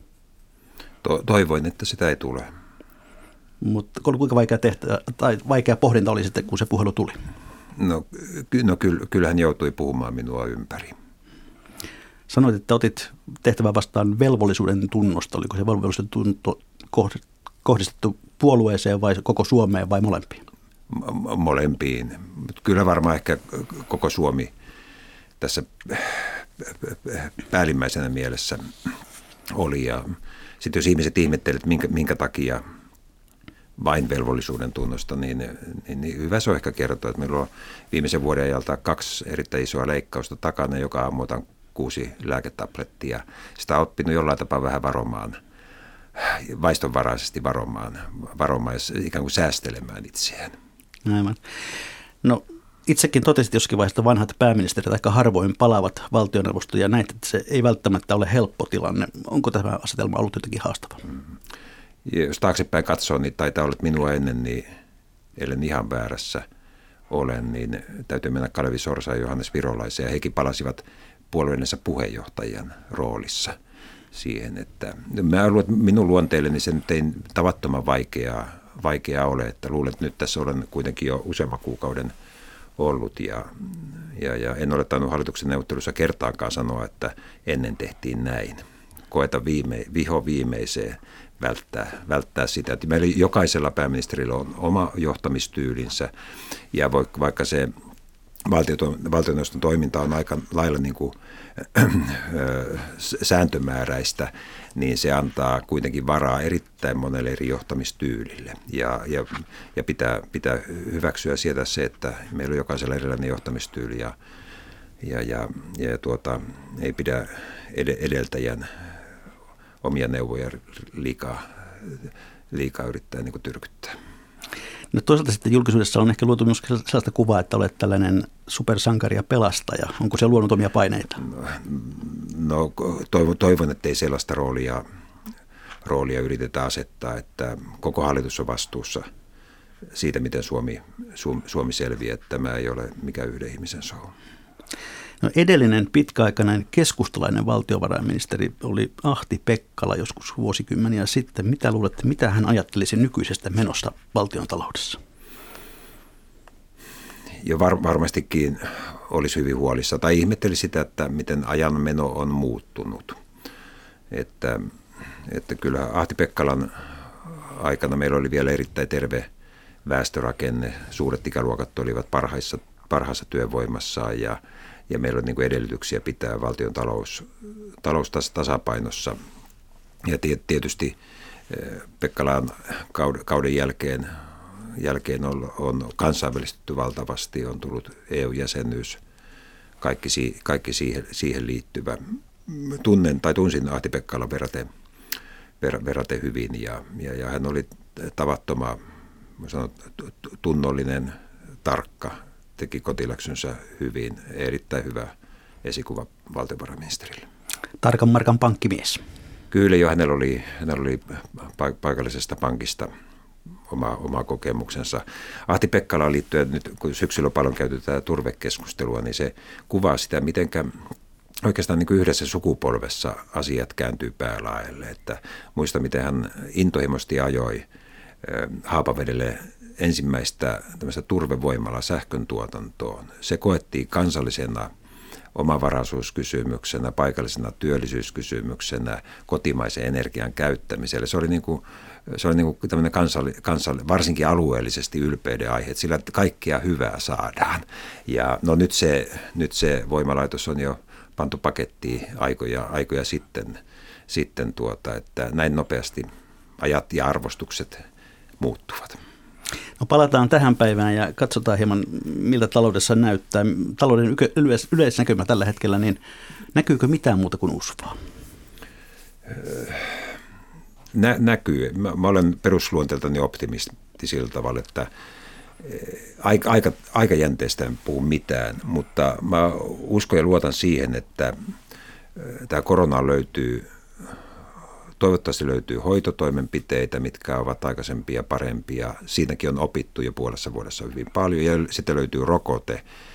To- toivoin, että sitä ei tule. Mutta kuinka vaikea, tehtä, tai vaikea pohdinta oli sitten, kun se puhelu tuli? No, no kyllähän joutui puhumaan minua ympäri. Sanoit, että otit tehtävää vastaan velvollisuuden tunnosta. Oliko se velvollisuuden tunto kohdistettu puolueeseen vai koko Suomeen vai molempiin? Molempiin. Kyllä varmaan ehkä koko Suomi tässä päällimmäisenä mielessä oli. Ja sitten jos ihmiset ihmettelevät, että minkä, minkä takia vain velvollisuuden tunnosta, niin, niin, niin hyvä se on ehkä kertoa, että meillä on viimeisen vuoden ajalta kaksi erittäin isoa leikkausta takana, joka aamu otan kuusi lääketablettia. Sitä on oppinut jollain tapaa vähän varomaan, vaistonvaraisesti varomaan, varomaan ja ikään kuin säästelemään itseään. Aivan. No itsekin totesit joskin vaiheessa, että vanhat pääministerit aika harvoin palaavat valtioneuvostoon ja näitä, että se ei välttämättä ole helppo tilanne. Onko tämä asetelma ollut jotenkin haastava? Mm-hmm. Jos taaksepäin katsoo, niin taitaa olla minua ennen, niin ellen ihan väärässä olen, niin täytyy mennä Kalevi Sorsa ja Johannes Virolaisen ja hekin palasivat puolueensa puheenjohtajan roolissa siihen, että mä luulen, että minun luonteelleni se nyt ei tavattoman vaikeaa, vaikeaa ole, että luulen, että nyt tässä olen kuitenkin jo useamman kuukauden ollut ja, ja, ja en ole tainnut hallituksen neuvottelussa kertaankaan sanoa, että ennen tehtiin näin. Koeta viime, viho viimeiseen välttää, välttää sitä. Että meillä jokaisella pääministerillä on oma johtamistyylinsä ja vaikka se valtioneuvoston toiminta on aika lailla niin kuin, sääntömääräistä, niin se antaa kuitenkin varaa erittäin monelle eri johtamistyylille. Ja, ja, ja pitää, pitää hyväksyä sieltä se, että meillä on jokaisella erilainen johtamistyyli ja, ja, ja, ja tuota, ei pidä edeltäjän omia neuvoja liikaa, liikaa yrittää niin kuin tyrkyttää. No toisaalta sitten julkisuudessa on ehkä luotu myös sellaista kuvaa, että olet tällainen supersankari ja pelastaja. Onko se luonut omia paineita? No, toivon, toivon, että ei sellaista roolia, roolia yritetä asettaa, että koko hallitus on vastuussa siitä, miten Suomi, Suomi selviää. Että tämä ei ole mikään yhden ihmisen show. No edellinen pitkäaikainen keskustalainen valtiovarainministeri oli Ahti Pekkala joskus vuosikymmeniä sitten. Mitä luulette, mitä hän ajattelisi nykyisestä menosta valtion taloudessa? Jo var, varmastikin olisi hyvin huolissa tai ihmetteli sitä, että miten ajan meno on muuttunut. Että, että kyllä Ahti Pekkalan aikana meillä oli vielä erittäin terve väestörakenne. Suuret ikäluokat olivat parhaissa, parhaassa työvoimassaan ja – ja meillä on niin kuin edellytyksiä pitää valtion talous, talous tasapainossa. Ja tietysti eh, Pekkalaan kauden jälkeen, jälkeen on, on kansainvälistetty valtavasti, on tullut EU-jäsenyys, kaikki, kaikki siihen, siihen liittyvä. Tunnen tai tunsin Ahti Pekkalan verraten, ver, verraten hyvin ja, ja, ja hän oli tavattoman sanon, tunnollinen, tarkka, teki kotiläksynsä hyvin, erittäin hyvä esikuva valtiovarainministerille. Tarkan markan pankkimies. Kyllä jo hänellä oli, hänellä oli paikallisesta pankista oma, oma kokemuksensa. Ahti Pekkala liittyen nyt, kun syksyllä paljon käytetään turvekeskustelua, niin se kuvaa sitä, miten oikeastaan niin kuin yhdessä sukupolvessa asiat kääntyy päälaelle. Että muista, miten hän intohimoisesti ajoi Haapavedelle ensimmäistä turvevoimalla sähkön tuotantoon. Se koettiin kansallisena omavaraisuuskysymyksenä, paikallisena työllisyyskysymyksenä, kotimaisen energian käyttämiselle. Se oli niin kuin, se oli niin kuin tämmöinen kansalli, kansalli, varsinkin alueellisesti ylpeyden aihe, että sillä kaikkia hyvää saadaan. Ja no nyt se, nyt se voimalaitos on jo pantu pakettiin aikoja, aikoja sitten, sitten tuota, että näin nopeasti ajat ja arvostukset muuttuvat. No palataan tähän päivään ja katsotaan hieman, miltä taloudessa näyttää. Talouden yleis- yleisnäkymä tällä hetkellä, niin näkyykö mitään muuta kuin usvaa? Nä, näkyy. Mä, mä olen perusluonteeltani optimisti sillä tavalla, että aika, aika, aikajänteestä en puhu mitään, mutta mä uskon ja luotan siihen, että tämä korona löytyy Toivottavasti löytyy hoitotoimenpiteitä, mitkä ovat aikaisempia parempia. Siinäkin on opittu jo puolessa vuodessa hyvin paljon. Ja sitten löytyy rokote,